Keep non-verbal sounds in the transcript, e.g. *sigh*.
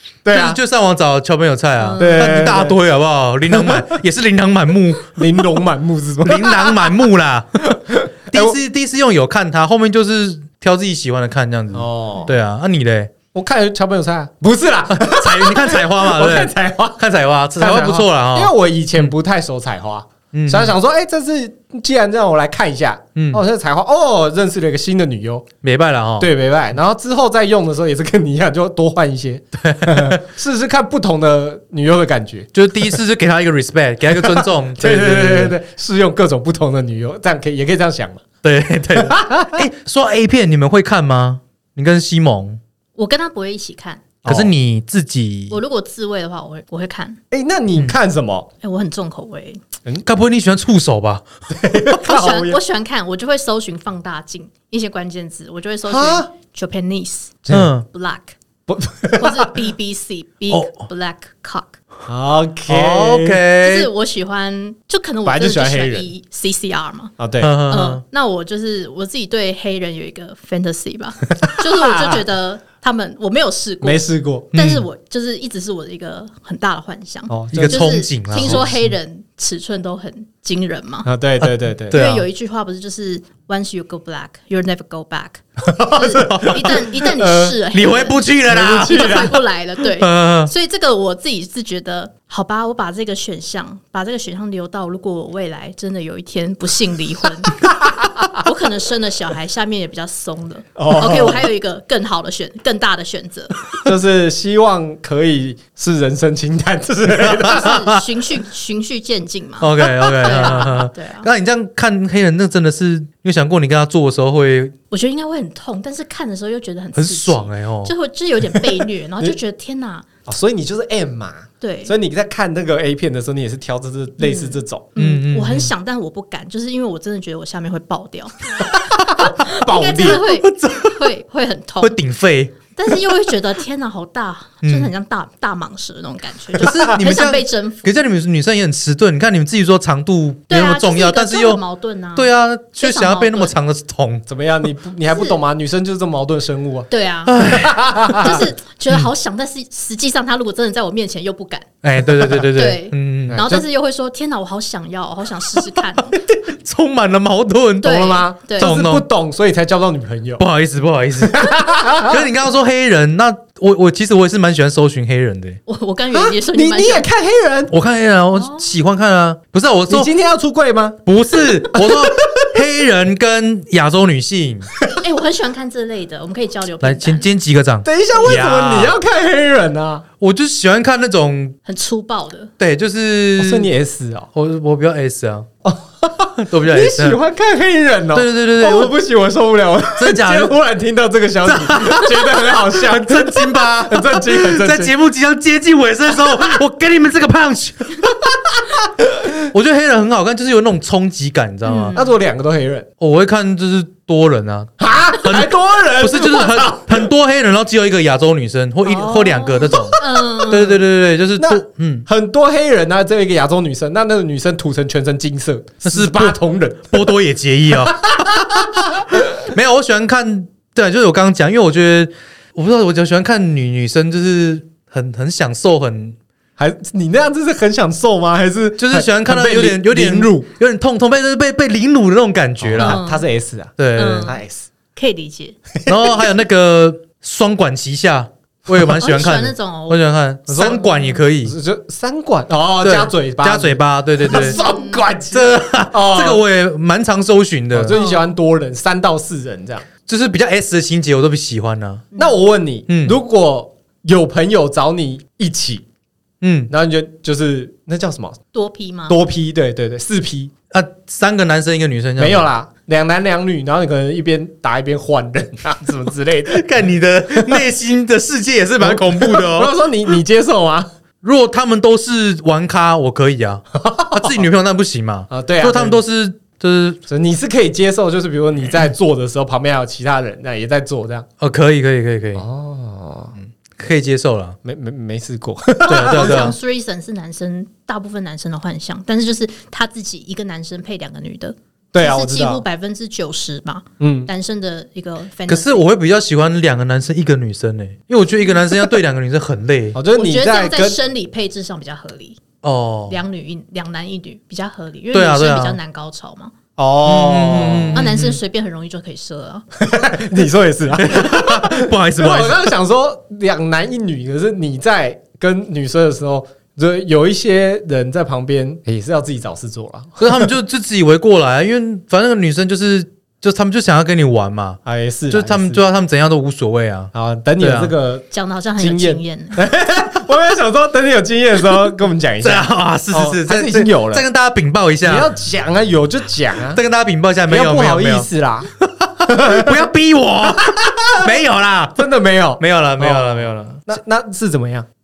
对啊， *laughs* 嗯就就上网找桥本有菜啊，对那一大堆好不好？琳琅满 *laughs* 也是琳琅 *laughs* 满目，玲珑满目 *laughs* 是吗？琳琅满目 *laughs* 啦。第一次第一次用有看它，后面就是挑自己喜欢的看这样子。哦，对啊，那你嘞？我看桥本有菜啊，不是 *laughs* 啦，采你看采 *laughs* 花嘛，我啊对看不对？采花，看采花，采花不 *laughs* 错啦因为哈。我以前不太熟采花，嗯想想说，哎，这次既然让我来看一下，嗯哦哦，这采花，哦，认识了一个新的女优，没办了哈。对，没拜。然后之后再用的时候也是跟你一样，就多换一些， *laughs* 试试看不同的女优的感觉。就是第一次就给他一个 respect，给他一个尊 *laughs* 重。对对对对对对，试用各种不同的女优，这样可以也可以这样想嘛。对 *laughs* 对。哎，说到 A 片，你们会看吗？你跟西蒙，我跟他不会一起看。哦可是你自己，嗯我如果自慰的话，我会我会看。哎，那嗯你看什么？哎、我很重口 *laughs* 味，该不会你喜欢触手吧？我喜靠欢我喜欢看，我就会搜寻放大镜一些关键字，我就会搜寻哈 Japanese 嗯， black *laughs* 不或是 BBC big 哦 black cock，、 ，OK 就 OK，是我喜欢，就可能我本来就真的哎喜欢黑人喜欢 ECCR 嘛，啊，对， *laughs* 嗯嗯嗯嗯，那我就是我自己对黑人有一个 fantasy 吧， *laughs* 就是我就觉得他们我没有试过没，试过嗯但是我就是一直是我的一个很大的幻想，哦，一个就是憧憬啦嗯听说黑人尺寸都很惊人嘛。啊，对对对对，对啊因为有一句话不是就是 “once you go black, you'll never go back”，就是一旦一旦你试了，呃你回不去了啦。你就回不来了。对，嗯，所以这个我自己是觉得，好吧，我把这个选项，把这个选项留到，如果我未来真的有一天不幸离婚，我可能生了小孩，下面也比较松了。哦 OK，我还有一个更好的选，更大的选择，就是希望可以是人生清单之类哦的。就是循序循序渐进 *laughs* 嘛。 OK OK，对啊，对啊，嗯那你这样看黑人，那真的是你有想过你跟他做的时候会我觉得应该会很痛，但是看的时候又觉得很很刺激，爽哎哦，就会就是有点被虐，然后就觉得天哪，哦所以你就是 M 嘛，对，所以你在看那个 A 片的时候，你也是挑这这类似这种嗯嗯嗯，我很想，但我不敢，就是因为我真的觉得我下面会爆掉， *laughs* 暴应该力真的会会会很痛会，顶肺。但是又会觉得天哪，好大，就是很像大大蟒蛇那种感 *laughs* 觉，就可是嗯你很们这想样，被征服。可是这样你们女生也很迟钝。你看你们自己说长度没对那么啊，重要，但是是一个这又很矛盾啊，对啊，却非常想要被那矛么盾长的捅。怎么样？你不你还不懂吗？女生就是这么矛盾生物啊。*laughs* 对啊，就是觉得好想，但是实际上他如果真的在我面前又不敢，哎，对对对对对嗯，嗯哎然后就但是又会说天哪，我好想要，我好想试 *laughs* 试看哦，嗯充满了矛盾。哦对懂了吗？对就是不懂，所以才交到女朋友。不好意思，不好意 *laughs* 思。可是你刚刚说黑人，那我我其实我也是蛮喜欢搜寻黑人的。欸我我刚啊原 *laughs* 也说你蛮你想也看黑人？我看黑人啊，哦我喜欢看啊。不是啊，我你说今天要出柜吗？不是，我说黑人跟亚洲女性。哎，我很喜欢看这类的，我们可以交流片来，段。先先几个掌。等一下，为什么呀你要看黑人啊哦呢？我就喜欢看那种，很粗暴的，对，就是哦所以你 S 哦，我我比较 S 啊， *laughs* 我比较你喜 S 啊。欢看黑人哦？对对对对对哦我我不行，我受不 *laughs* 了。真的假的今天忽然听到这个消息，觉得很好 *laughs* 笑，很震惊吧？很震惊，很在震惊。节目即将接近尾声的时候， *laughs* 我给你们这个 punch。我觉得黑人很好看，就是有那种冲击感，你知道吗？那如果两个都黑人哦我会看就是多人啊，啊，还多人不是就是很很多黑人，然后只有一个亚洲女生或一哦或两个那种。*laughs* 嗯，对对对对对，就是那多嗯，很多黑人啊，只有一个亚洲女生，那那个女生涂成全身金色，那是八同人。波多野 *laughs* 结衣啊。没有，我喜欢看，对，就是我刚刚讲，因为我觉得我不知道，我就喜欢看女女生，就是很很享受，很还你那样子是很享受吗？还是就是喜欢看到很被有点有点凌辱？有点痛痛被被被凌辱的那种感觉啦。啊，他是 S 啊，对，嗯他 S。可以理解。然后还有那个双管齐下，我也蛮喜欢哦看你喜欢 *laughs* 那的。种哦我喜欢看你说三管也可以，就三管哦，对加嘴巴，加嘴巴，对 *laughs* 对对，双管齐这 *laughs* 哦这个我也蛮常搜寻我的，最近喜欢多人，三到四人这样。就是比较 S 的情节我都不喜欢啊呢。那我问你嗯，如果有朋友找你一起，嗯然后你就就是那叫什么多批吗？多批？对对对，四批啊，三个男生一个女生这样没有，啦，两男两女，然后你可能一边打一边换人啊， *laughs* 什么之类的。 *laughs* 看你的内心的世界也是蛮恐怖的我 *laughs* 哦。就说你你接受吗？如果他们都是玩咖，我可以 *laughs* 啊，啊自己女朋友那不行嘛。啊，对啊，如果他们都是就是所以你是可以接受，就是比如说你在做的时候，旁边还有其他人，那也在做这样。哦，可以可以可以可以哦，可以接受了。没没没试过， *laughs* *laughs* 对啊对啊通对啊常 *laughs* threeson 是男生大部分男生的幻想，但是就是他自己一个男生配两个女的，对啊，我这是知几乎道，百分之九十吧，嗯，男生的一个 fantasy。可是我会比较喜欢两个男生一个女生呢、欸因为我觉得一个男生要对两个女生很累哦，就是我你觉得这样在跟生理配置上比较合理，哦。两女一两男一女比较合理，因为对啊女对生啊嗯比较难高潮嘛，哦，那男生随便很容易就可以射啊。 *laughs* 你说也是啊， *laughs* 不好意思因不为好意我 *laughs* 思，刚刚想说两男一女，可是你在跟女生的时候，就有一些人在旁边也是要自己找事做啦，可是他们就就自以为过来，因为反正那个女生就是就他们就想要跟你玩嘛，啊，也是啦，就他们也是就要他们怎样都无所谓啊。好，等你有这个， *laughs* 讲的好像很有经验经验， *laughs* 我本来想说等你有经验的时候跟我们讲一 *laughs* 这样下，啊，是是是，哦还这是已经有了再跟大家禀报一你要下，讲啊，有就讲啊，再跟大家禀报一下，不没要有不没有好没意有，思啦， *laughs* 不要逼我， *laughs* 没有啦，真的没有，没有了没有哦了没有了。 *laughs* 那那是怎么样？